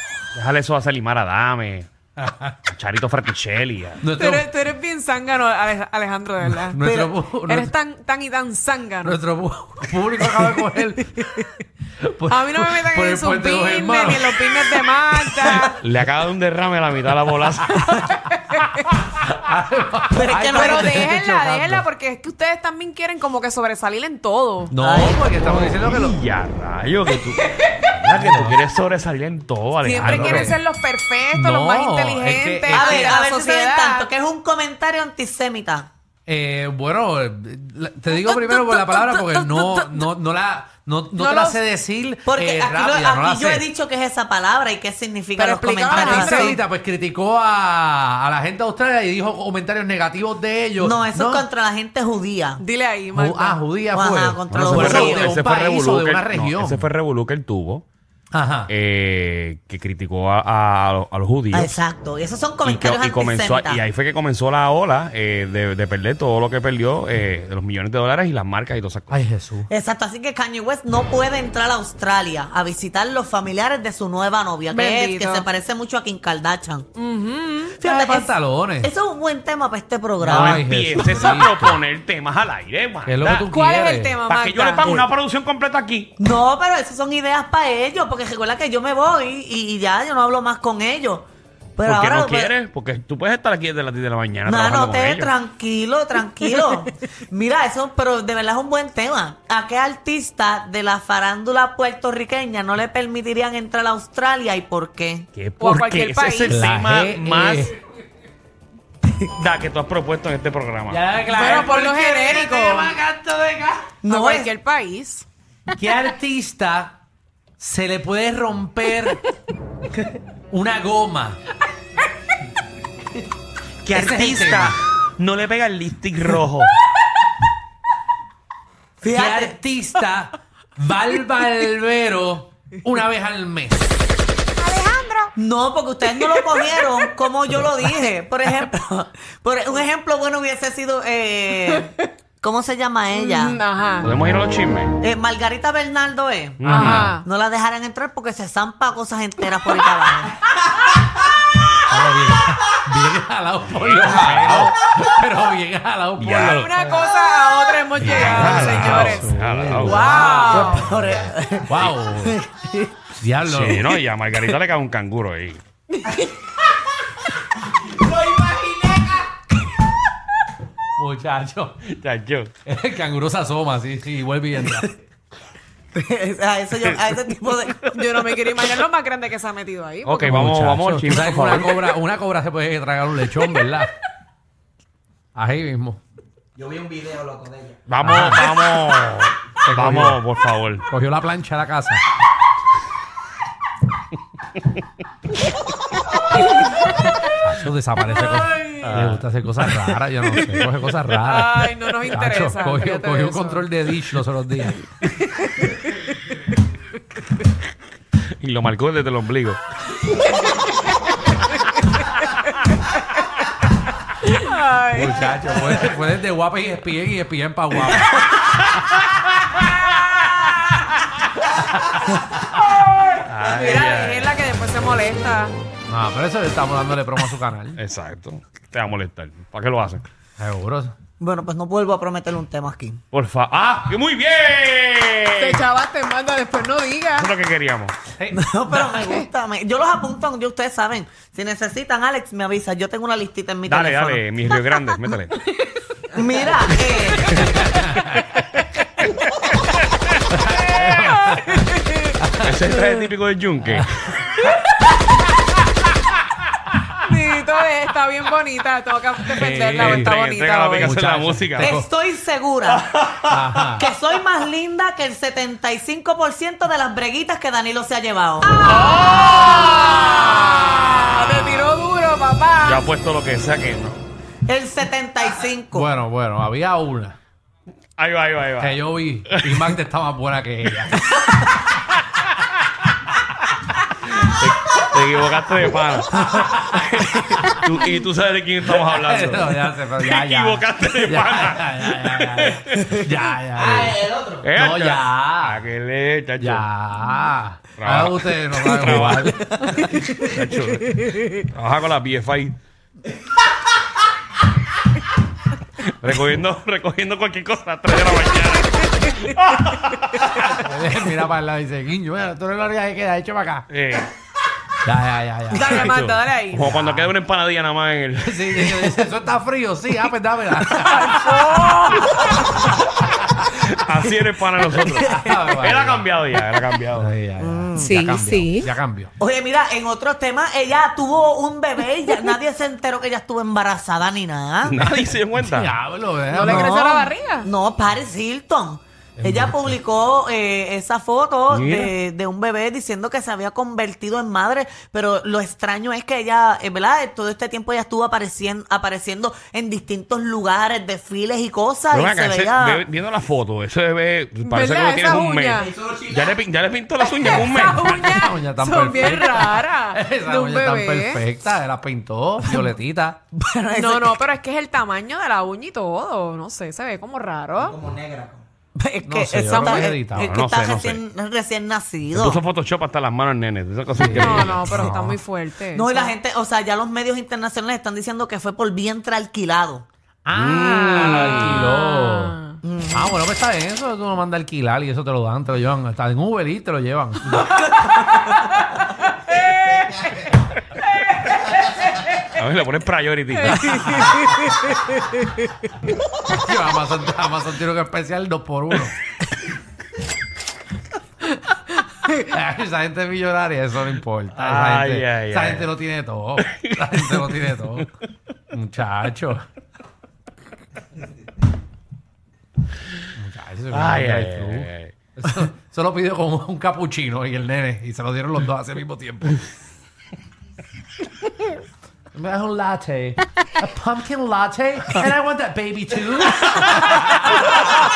Déjale eso a Selimar Adame. a Charito Fraticelli. a- Tú Nuestro, eres, tú eres bien zángano, Ale- Alejandro, de verdad. Nuestro- Pero nuestro- eres tan, tan y tan zángano. nuestro pu- público acaba de coger. por- A mí no me metan por en el sus puente de los pines, hermanos. ni en los pines de Marta. Le acaba de un derrame a la mitad de la bolaza. Pero es Ay, que no- Pero te estoy déjenla, chocando. déjenla, porque es que ustedes también quieren como que sobresalir en todo. No, Ay, porque estamos diciendo que lo. Y ya, rayo, que tú. Ya que tú quieres sobresalir en todo, Siempre Alejandro. quieren que- ser los perfectos, los No, más es que- inteligentes. es que- A de ver, la a ver si saben sociedad. tanto. Que es un comentario antisemita. Eh, bueno, eh, la- te digo primero por la palabra porque no, no, no la, no, no No te la lo- sé decir Porque eh, aquí, lo- rápida, no la aquí yo he sé. dicho que es esa palabra y qué significa Pero los explícalo, comentarios. Alejandro. así. Antisemita, pues criticó a, a la gente de Australia y dijo comentarios negativos de ellos. No, eso es contra la gente judía. Dile ahí, Ju- Marta. Ah, judía Ajá, fue. Bueno, contra los Bueno, ese fue judíos. Revolú- de un ese fue país o Revolú de que una el- no, región. ese fue Revolú que él tuvo. Ajá. eh, que criticó a, a- a los- a los judíos. Ah, Exacto. Y esos Y, son que- comentarios y comenzó a- antisemitas. y ahí fue que comenzó la ola eh, de, de perder todo lo que perdió, eh, de los millones de dólares y las marcas y todas esas cosas. Ay, Jesús. Exacto, así que Kanye West no puede entrar a Australia a visitar los familiares de su nueva novia, que, es, Bendito. que se parece mucho a Kim Kardashian. Ay, es- pantalones. Eso es un buen tema para este No programa. Ay, empieces a Jesucristo. proponer temas al aire, Magda. ¿Qué es lo que tú ¿Cuál es quieres? el tema, Para Marta? que yo le pague una producción completa aquí. No, pero esas son ideas para ellos, porque recuerda que yo me voy y, y ya yo no hablo más con ellos. Pero porque ahora pues, no quieres, porque tú puedes estar aquí desde las 10 de la mañana. No, trabajando no, con te ellos. tranquilo, tranquilo. Mira, eso, pero de verdad es un buen tema. ¿A qué artista de la farándula puertorriqueña no le permitirían entrar a Australia y por qué? ¿Qué? O a Porque cualquier ese es el país. La tema G, más eh. da que tú has propuesto en este programa. Bueno, por lo genérico. No, No, a es- cualquier país. ¿Qué artista se le puede romper una goma? ¿Qué Ese es el artista tema. no le pega el lipstick rojo? ¿Qué Fíjate. artista va al barbero una vez al mes? No, porque ustedes no lo cogieron como yo lo dije. Por ejemplo, por un ejemplo bueno hubiese sido, eh, ¿cómo se llama Mm, ella? Ajá. ¿Podemos ir a los chismes? Eh, Margarita Bernardo, ¿eh? Ajá. No la dejaran entrar porque se zampa cosas enteras por el abajo. jalado por los jalado. pelos, pero bien jalado por Ya. los Una cosa a otra hemos llegado, señores. Jalao. ¡Wow! Wow. Diablo. Sí, no, y a Margarita le cae un canguro ahí. Muchacho. Chacho. El canguro se asoma, sí, sí, y vuelve y entra. a, eso yo- a ese tipo de... Yo no me quiero imaginar lo más grande que se ha metido ahí. Ok, Oh, porque- vamos, Muchacho, vamos al tú chisme, sabes por que una favor. cobra, una cobra se puede tragar un lechón, ¿verdad? Ahí mismo. Yo vi un video, loco, de ella. Vamos, vamos. Te Vamos, cogió. por favor. Cogió la plancha de la casa. Chacho, desaparece. con- Le gusta hacer cosas raras, yo no sé. Coge cosas raras. Ay, no nos Chacho, interesa. cogió, fíjate de cogió eso. control de Dish los otros días. Y lo marcó desde el ombligo. Ay. Muchacho, fue, fue desde guapa y espien y espien para guapa. Ay, Mira, eh. ay. es la que después se molesta. No, pero eso le estamos dándole promo a su canal. Exacto. Te va a molestar. ¿Para qué lo hacen? Seguro. Bueno, pues no vuelvo a prometerle un tema aquí. Por favor. ¡Ah! que ¡Muy bien! Te Eso chavas, te manda, después no digas. es lo que queríamos. No, pero me gusta. me- yo los apunto, yo ustedes saben. Si necesitan, Alex me avisa. Yo tengo una listita en mi Dale, teléfono. dale, mis Río Grandes, métale. Mira, eh, Ese es el traje típico del yunque. Tito, eh, está bien bonita. Tengo que defenderla, Eh, está entrega- entrega bonita hoy. la aplicación de la Muchacho. música. estoy segura Ajá. que soy más linda que el 75% de las breguitas que Danilo se ha llevado. Ah, Te tiró duro, papá. Yo apuesto lo que sea que no. El 75. Bueno, bueno, había una Ahí va, ahí va, ahí va. que yo vi y Magda estaba más buena que ella. Te equivocaste de pana. Tú- y tú sabes de quién estamos hablando. No, ya sé, pero Te ya, ya. equivocaste de Ya, pana. ya, ya, ya, ya. Ya, ya. El otro. Eh, No, ya. Ah, que le, chacho. Ya. Trabaja. Ahora ustedes no van a Trabaja. jugar. Chacho. Trabaja con la BFI. recogiendo, recogiendo cualquier cosa a las 3 de la mañana. Mira para el lado y dice, guiño, bueno, tú no lo harías que queda hecho para acá. Eh, Ya, ya, ya, ya. Dale, Marta, dale ahí. Como cuando queda una empanadilla nada más en el. Sí, sí, sí, eso está frío, sí, ah, pues dámela. Así eres pana de nosotros. él ha cambiado ya, él ha cambiado. Ay, ay, ay. Mm, sí, ya cambió, sí. Ya cambió. Oye, mira, en otros temas, ella tuvo un bebé y ya nadie se enteró que ella estuvo embarazada ni nada. Nadie se dio cuenta. Diablo, eh, ¿No le creció la barriga? No, Paris Hilton. Ella publicó eh, esa foto Mira. de, de un bebé diciendo que se había convertido en madre, pero lo extraño es que ella, eh, ¿verdad? Todo este tiempo ella estuvo apareciendo, apareciendo en distintos lugares, desfiles y cosas, Pero y ven acá, se ese- veía... ve- viendo la foto, ese bebé parece que ¿Verdad? lo tienes Esas un mes. uñas. Ya le, pin- ya le pintó las uñas un mes. Las uñas Esa uña tan son bien perfecta. raras. Esa De un uña tan bebé. perfecta, la pintó, violetita. No, no, pero es que es el tamaño de la uña y todo. No sé, se ve como raro. Como negra. Es que No sé, yo esa creo que mujer- es editado, es que no está sé, no recién, recién Le nacido. puso Photoshop hasta las manos, nene. Esa cosa No, increíble. no, pero está muy fuerte. No, y la eso. gente, o sea, ya los medios internacionales están diciendo que fue por vientre alquilado. Mm. Ah, la alquiló. Ah, bueno, pues está bien. Eso tú no mandas a alquilar y eso te lo dan, te lo llevan. Está en Uber y te lo llevan. A ver, le pones priority. Yo, Amazon, Amazon tiene un especial 2x1. Esa gente es millonaria, eso no importa. Esa, Ay, gente, ay, esa ay. gente lo tiene todo. Esa gente lo tiene todo. Muchacho. Muchacho, Ay, ay, eso es ay, un drive-thru. ay, ay. Eso, eso lo pidió como un capuchino y el nene. Y se lo dieron los dos hace el mismo tiempo. Me das un latte. A pumpkin latte. And I want that baby too.